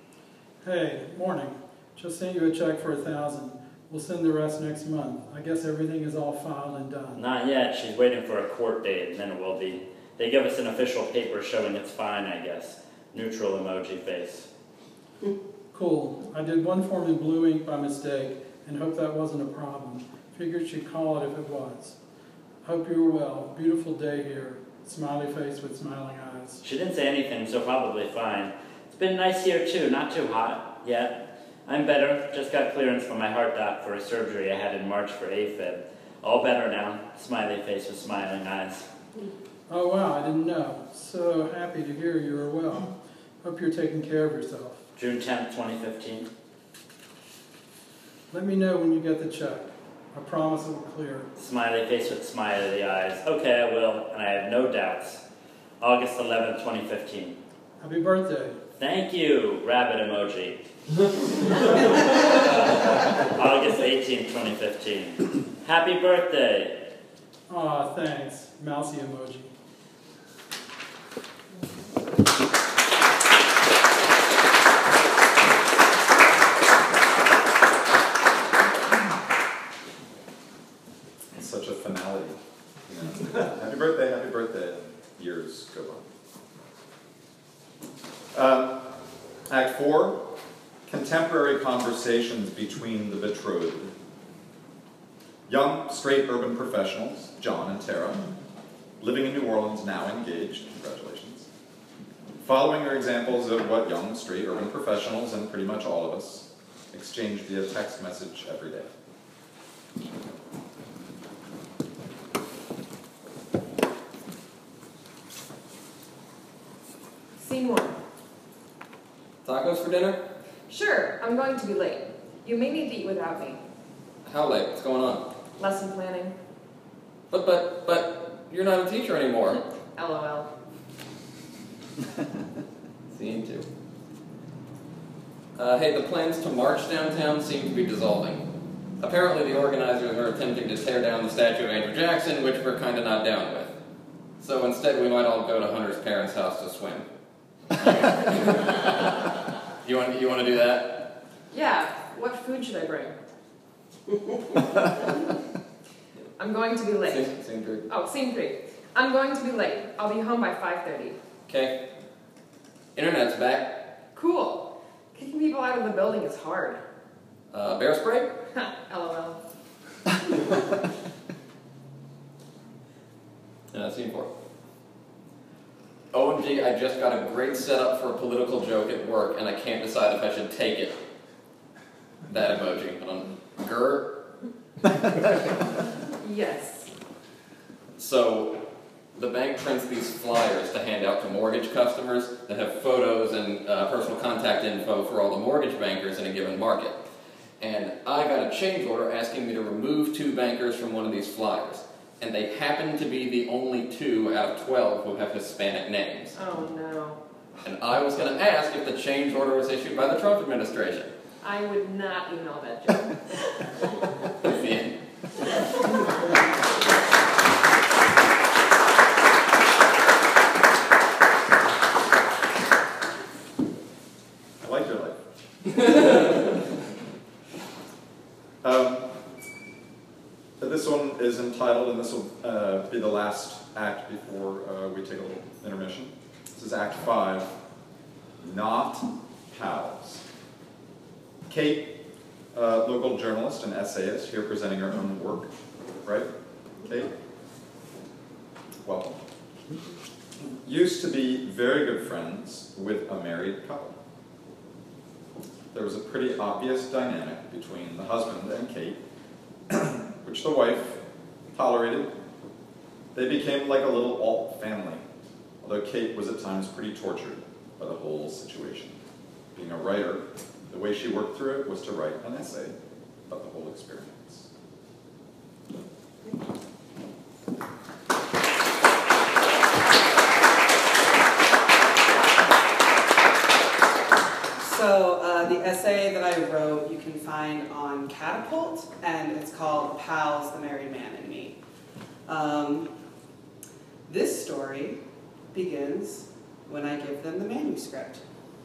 Hey, morning. Just sent you a check for a thousand. We'll send the rest next month. I guess everything is all filed and done. Not yet. She's waiting for a court date and then it will be. They give us an official paper showing it's fine, I guess. Neutral emoji face. Cool. I did one form in blue ink by mistake and hope that wasn't a problem. Figured she'd call it if it was. Hope you were well. Beautiful day here. Smiley face with smiling eyes. She didn't say anything, so probably fine. It's been nice here too, not too hot yet. I'm better. Just got clearance from my heart doc for a surgery I had in March for AFib. All better now. Smiley face with smiling eyes. Oh wow, I didn't know. So happy to hear you are well. Hope you're taking care of yourself. June 10th, 2015. Let me know when you get the check. I promise it will clear. Smiley face with smiley eyes. Okay, I will, and I have no doubts. August 11th, 2015. Happy birthday. Thank you, rabbit emoji. August 18, 2015. Happy birthday. Aw, thanks. Mousy emoji. It's such a finality. You know? happy birthday, happy birthday. and Years go by. Um, act four contemporary conversations between the betrothed. Young, straight urban professionals, John and Tara, living in New Orleans, now engaged. Congratulations. Following are examples of what young, straight urban professionals, and pretty much all of us, exchange via text message every day. Scene one. Tacos for dinner? Sure, I'm going to be late. You may need to eat without me. How late? What's going on? Lesson planning. But, but, but, you're not a teacher anymore. LOL. Scene two. Uh, hey, the plans to march downtown seem to be dissolving. Apparently, the organizers are attempting to tear down the statue of Andrew Jackson, which we're kind of not down with. So instead, we might all go to Hunter's parents' house to swim. you want you want to do that? Yeah, what food should I bring? I'm going to be late. Scene, scene three. Oh, scene three. I'm going to be late. I'll be home by 5.30. Okay. Internet's back. Cool. Kicking people out of the building is hard. Uh, bear spray? LOL. Uh, scene four. OMG, I just got a great setup for a political joke at work, and I can't decide if I should take it. That emoji. Yes. So, the bank prints these flyers to hand out to mortgage customers that have photos and uh, personal contact info for all the mortgage bankers in a given market. And I got a change order asking me to remove two bankers from one of these flyers. And they happen to be the only two out of 12 who have Hispanic names. Oh no. And I was going to ask if the change order was issued by the Trump administration. I would not email that joke. That's. I like your life. um, this one is entitled, and this will uh, be the last act before uh, we take a little intermission. This is Act 5 Not Pals. Kate, uh, local journalist and essayist, here presenting her own work. Right? Kate? Welcome. Used to be very good friends with a married couple there was a pretty obvious dynamic between the husband and Kate, which the wife tolerated. They became like a little alt family, although Kate was at times pretty tortured by the whole situation. Being a writer, the way she worked through it was to write an essay about the whole experience. So uh, the essay that I wrote you can find on Catapult, and it's called "Pals: The Married Man and Me." Um, this story begins when I give them the manuscript.